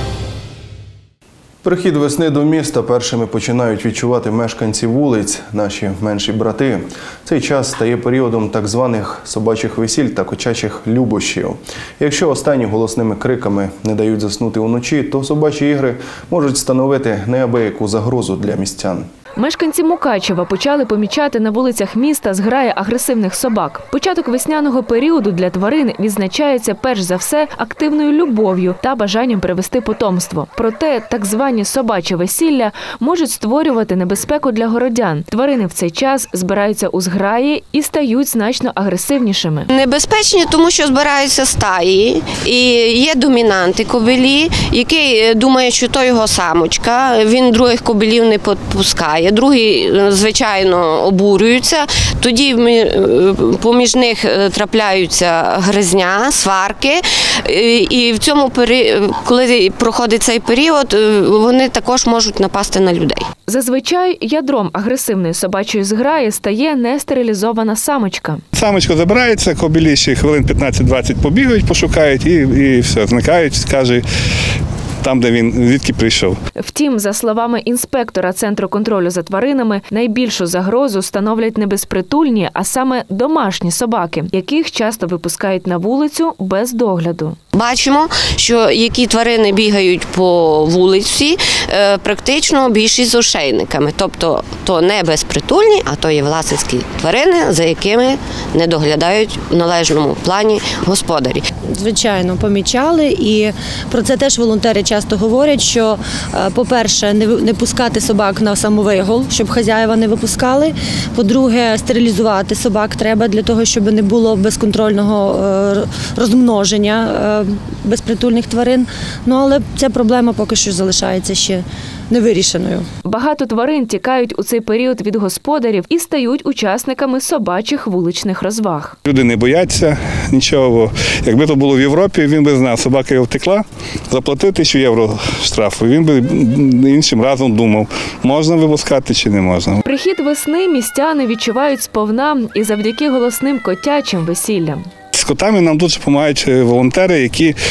Прихід весни до міста першими починають відчувати мешканці вулиць, наші менші брати. Цей час стає періодом так званих собачих весіль та кочачих любощів. Якщо останні голосними криками не дають заснути уночі, то собачі ігри можуть становити неабияку загрозу для містян. Мешканці Мукачева почали помічати на вулицях міста зграє агресивних собак. Початок весняного періоду для тварин відзначається перш за все активною любов'ю та бажанням привести потомство. Проте так звані собачі весілля можуть створювати небезпеку для городян. Тварини в цей час збираються у зграї і стають значно агресивнішими. Небезпечні, тому що збираються стаї, і є домінанти кобилі, який е, думає, що то його самочка. Він других кобилів не підпускає. Другі, е, звичайно, обурюються. Тоді е, поміж них е, трапляються гризня, сварки. І в цьому коли проходить цей період, вони також можуть напасти на людей. Зазвичай ядром агресивної собачої зграї стає нестерилізована самочка. Самочка забирається, кобілі ще хвилин 15-20 побігають, пошукають і, і все, зникають, каже, там, де він звідки прийшов. Втім, за словами інспектора центру контролю за тваринами, найбільшу загрозу становлять не безпритульні, а саме домашні собаки, яких часто випускають на вулицю без догляду. Бачимо, що які тварини бігають по вулиці, е, практично більшість з ошейниками. Тобто то не безпритульні, а то є власницькі тварини, за якими не доглядають в належному плані господарі. Звичайно, помічали, і про це теж волонтери часто говорять. Що, е, по-перше, не пускати собак на самовигул, щоб хазяїва не випускали. По-друге, стерилізувати собак треба для того, щоб не було безконтрольного е, розмноження е, безпритульних тварин. Ну але ця проблема поки що залишається ще невирішеною. Багато тварин тікають у цей період від господарів і стають учасниками собачих вуличних розваг. Люди не бояться нічого. бо Якби то було в Європі, він би знав, собака його втекла, заплатив тисячу євро штрафу. Він би іншим разом думав, можна випускати чи не можна. Прихід весни містяни відчувають сповна і завдяки голосним котячим весіллям. З котами нам дуже допомагають е, волонтери, які